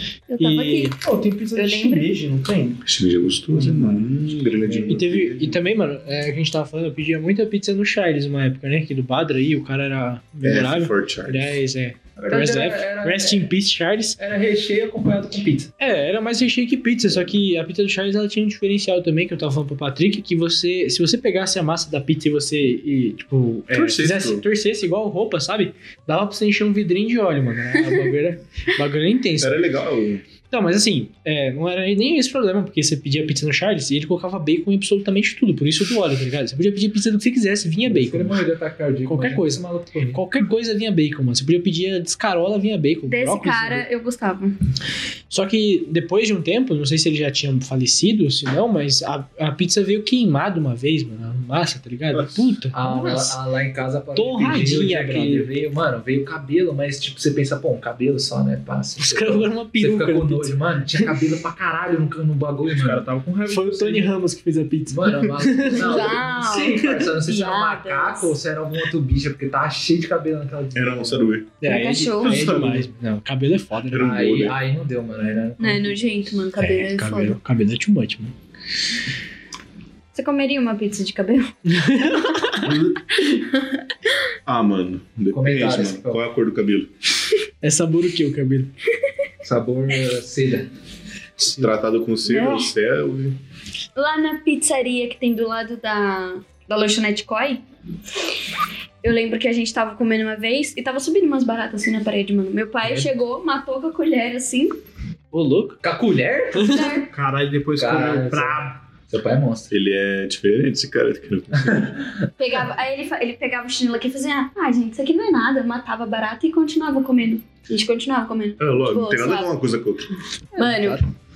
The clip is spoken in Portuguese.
Eu tava E, aqui. Pô, tem pizza Eu de lembro. shimeji, não tem? Esse é gostoso, Hum. mano. Hum, grelhadinho. é. e teve. E também, mano, é, que a gente tava falando, eu pedia muita pizza no Charles uma época, né? Que do Badra aí, o cara era É, memorável. Fort Charles. Aliás, é. Na verdade, Rest, era- era- rest in peace, Charles. Era recheio acompanhado com pizza. É, era mais recheio que pizza, só que a pizza do Charles ela tinha um diferencial também, que eu tava falando pro Patrick, que você, se você pegasse a massa da pizza e você, e, tipo, é, Torcesse, fizesse, pô. torcesse igual roupa, sabe? Dava pra você encher um vidrinho de óleo, mano. Né? O bagulho era, o bagulho era intenso. Era legal. Então, mas assim, é, não era nem esse problema, porque você pedia pizza no Charles e ele colocava bacon em absolutamente tudo, por isso do óleo, tá ligado? Você podia pedir pizza do que você quisesse, vinha Ele é bacon. morreu de ataque cardíaco. Qualquer mano. coisa. Esse maluco correu. Qualquer coisa vinha bacon, mano. Você podia pedir a descarola, vinha bacon. Desse brócolis, cara eu gostava. Só que depois de um tempo, não sei se ele já tinha falecido, se não, mas a, a pizza veio queimada uma vez, mano. A massa, tá ligado? Puta. Ah, nossa. lá, ah, lá em casa para Torradinha aquele. veio, mano, veio cabelo, mas tipo, você pensa, pô, um cabelo só, né? Passa. Os caras colocaram uma Você peruca fica com na pizza. nojo, mano. Tinha cabelo pra caralho no, no bagulho, Os mano. caras tava com raiva. Foi o Tony Ramos que fez a pizza. Mano, maluco. Não, Uau. sim, parça, eu não sei se era um Piadas. macaco ou se era algum outro bicho, é porque tava cheio de cabelo naquela Era um saruê. É, Era é, de- cachorro. é demais. mano. Não, cabelo é foda, né? Era um Aí, bolo, né? aí não deu, mano. Aí não... Não, é nojento, mano. Cabelo é, Uhum. É, foda. cabelo, cabelo é too much, mano. Você comeria uma pizza de cabelo? Ah, mano. Depende, Comentários, mano. então. Qual é a cor do cabelo? É sabor o que o cabelo? Sabor eh, seda. Se Tratado com é cera, Não. céu. Lá na pizzaria que tem do lado da, da lanchonete Koi, eu lembro que a gente tava comendo uma vez e tava subindo umas baratas assim na parede, mano. Meu pai É. chegou, matou com a colher assim. Ô, louco. Com a colher? né? Caralho, depois Caralho, comeu essa- brabo. Seu pai é monstro. Ele é diferente, esse cara. pegava, aí ele, fa- ele pegava o chinelo aqui e fazia, ah, gente, isso aqui não é nada. Matava a barata e continuava comendo. A gente continuava comendo. É, logo, Tipo, não tem nada a ver sabe? uma coisa com a outra. Mano,